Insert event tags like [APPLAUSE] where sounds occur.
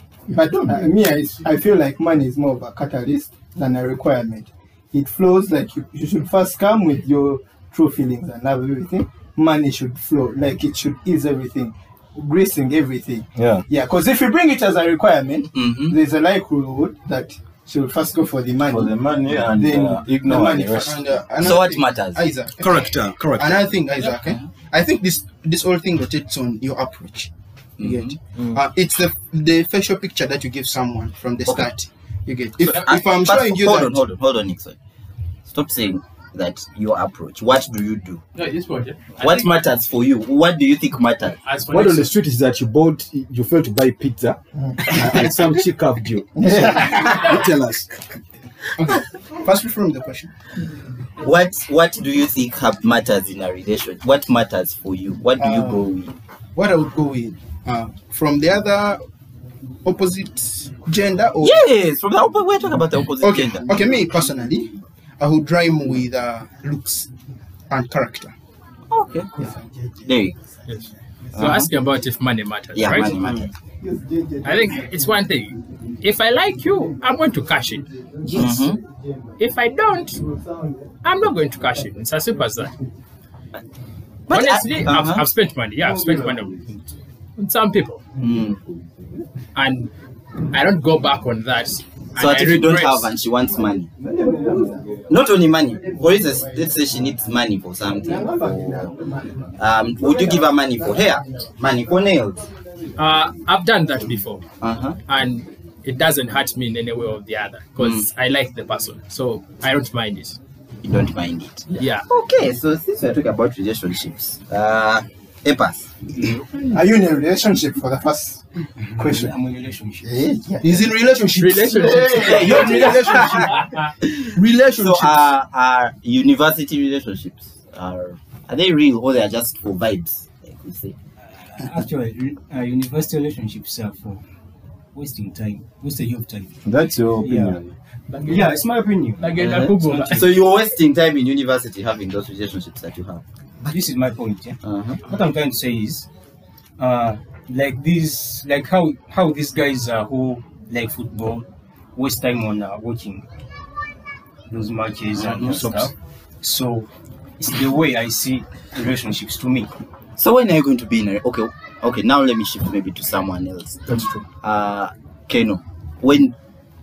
But uh, me, I, I feel like money is more of a catalyst than a requirement. It flows like you, you should first come with your true feelings and love everything. Money should flow like it should ease everything, greasing everything. Yeah. Yeah, because if you bring it as a requirement, Mhm. there's a likelihood that she'll first go for the money. Mm-hmm. For the money and Then uh, the ignore money the rest. And, uh, another So what thing, matters? Isaac. Character, character. Another thing, Isaac. eh, I think this this whole thing rotates on your approach. You get. Mm-hmm. Uh, it's the the facial picture that you give someone from the Okay. start. You get. If, I- if I'm but showing you hold that, on, hold on, hold on, Nixon. Stop saying that your approach. What do you do? No, this one. Yeah. I What think matters for you? What do you think matters? as for What on next, the street is that you bought, you failed to buy pizza, and some chick hugged [LAUGHS] you. You tell us. first reframe the question. What What do you think have matters in a relation? What matters for you? What do you go with? What I would go with uh, from the other opposite gender or Yes, from the opposite. We're talking about the opposite okay gender. okay me personally I would rhyme with uh, looks and character. Okay. There you go. so Uh-huh. asking about if money matters, Yeah, right? money matters. Mm-hmm. I think it's one thing. If I like you, I'm going to cash it. Yes. Mm-hmm. If I don't, I'm not going to cash it. It's as simple as that. But I- Honestly, I, have uh-huh. I've spent money. Yeah, I've spent money on, on some people, Mm. and I don't go back on that. So that if you don't have and she wants money, not only money. For instance, let's say she needs money for something. Um, would you give her money for hair, money for nails? uh, I've done that before, Uh huh. and it doesn't hurt me in any way or the other because I like the person, so I don't mind it. Mm. You don't mind it. Yeah. Okay, so since we're talking about relationships, uh, Epas, Are you in a relationship for the first question? I'm in a relationship. Yeah, yeah. He's in relationships. Relationships. Yeah, you're in relationship. [LAUGHS] so relationships. are are university relationships are are they real or they are just for vibes? Like we say, Actually, re- uh, university relationships are for wasting time, wasting of time. That's your opinion. But yeah, it's my opinion. Like in a Google, Uh, Uh-huh. so you're wasting time in university having those relationships that you have. This is my point. Yeah? Uh huh. What I'm trying to say is, uh, like these, like how how these guys uh, who like football waste time on uh, watching those matches and stuff. So it's the way I see relationships to me. So when are you going to be in a okay okay now let me shift maybe to someone else. That's true. Uh Keno, when